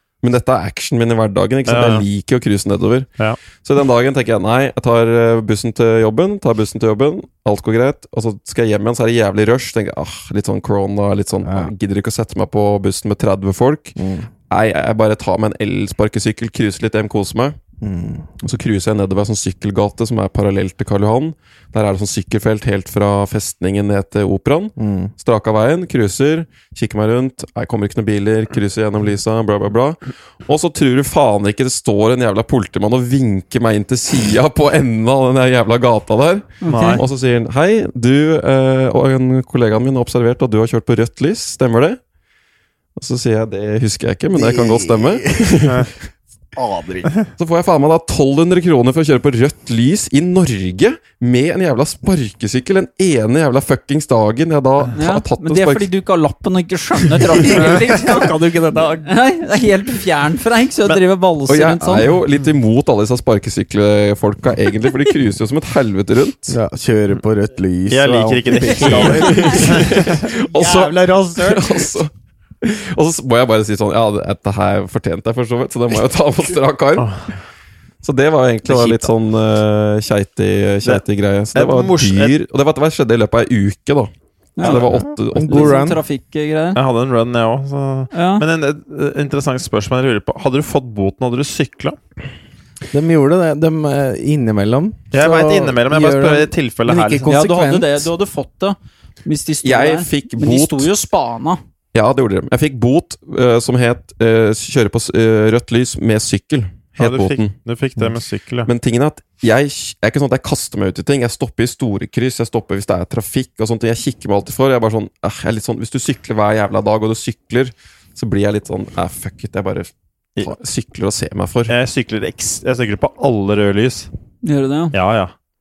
Men dette er actionen min i hverdagen. ikke Ja, sant? ja. Jeg liker å cruise nedover. Ja. Så den dagen tenker jeg nei, jeg tar eh, bussen til jobben, tar bussen til jobben, alt går greit. Og så skal jeg hjem igjen, så er det jævlig rush. Tenker jeg, ah, Litt sånn corona, litt sånn Ja. ah, Gidder ikke å sette meg på bussen med 30 folk. Nei, jeg bare tar meg en elsparkesykkel, cruiser litt hjem, koser meg. Og så cruiser jeg nedover ei sånn sykkelgate som er parallelt til Karl Johan. Der er det sånn sykkelfelt helt fra festningen ned til operaen. Straka veien, cruiser, kikker meg rundt. Nei, kommer ikke noen biler, cruiser gjennom lysa, bla, bla, bla. Og så tror du faen ikke det står en jævla politimann og vinker meg inn til sida på enden av den der jævla gata der. Nei. Og så sier han hei, du eh, og en kollegaen min har observert at du har kjørt på rødt lys, stemmer det? Og så sier jeg det husker jeg ikke, men det kan godt stemme. Så får jeg faen meg da 1200 kroner for å kjøre på rødt lys i Norge med en jævla sparkesykkel den ene jævla fuckings dagen jeg da Ja, har tatt men en det er fordi sparkesykkel. du ikke har lappen og ikke skjønner traktoren. kan du ikke dette. Nei, det er helt fjern fra deg, så jeg driver og Og valser jeg rundt sånn. er jo litt imot alle disse sparkesykkelfolka, egentlig, for de cruiser jo som et helvete rundt. Ja, kjøre på rødt lys Jeg liker ikke det hele Og så, Jævla rasshøl! og så og så må jeg bare si sånn Ja, dette her fortjente jeg, for så vidt, så det må jeg jo ta på strak arm. Ah. Så det var jo egentlig da litt sånn eh, keitig keitig greie. Så det Et var mors- dyr. Og det, var, det skjedde i løpet av ei uke, da. Ja. Så altså, det var åtte, En åtte god Litt run. sånn trafikkgreier. Jeg hadde en run, jeg òg. så- Ja. Men en, et, et interessant spørsmål jeg lurer på. Hadde du fått boten, hadde du sykla? De gjorde det, de eh, innimellom. Jeg så veit innimellom. Jeg bare gjør spør i de- det tilfellet Men her. ikke liksom. Ja, du hadde konsekvent. det. Du hadde fått det. Hvis de sto Jeg der. fikk Men de bot. sto jo spana. Ja, det gjorde de. Jeg fikk bot eh, som het eh, 'kjøre på s- eh, rødt lys med sykkel'. Ja, het du, fikk, båten. du fikk det med sykkel, ja. Men tingen er at jeg, jeg er ikke sånn at jeg kaster meg ut i ting. Jeg stopper i store kryss, jeg stopper hvis det er trafikk og sånt. Jeg kikker meg alltid for. Jeg er bare sånn, eh, jeg er litt sånn Hvis du sykler hver jævla dag, og du sykler, så blir jeg litt sånn eh, Fuck it, jeg bare ta, sykler og ser meg for. Jeg sykler, eks, jeg sykler på alle røde lys. Gjør du det, ja? Ja, ja.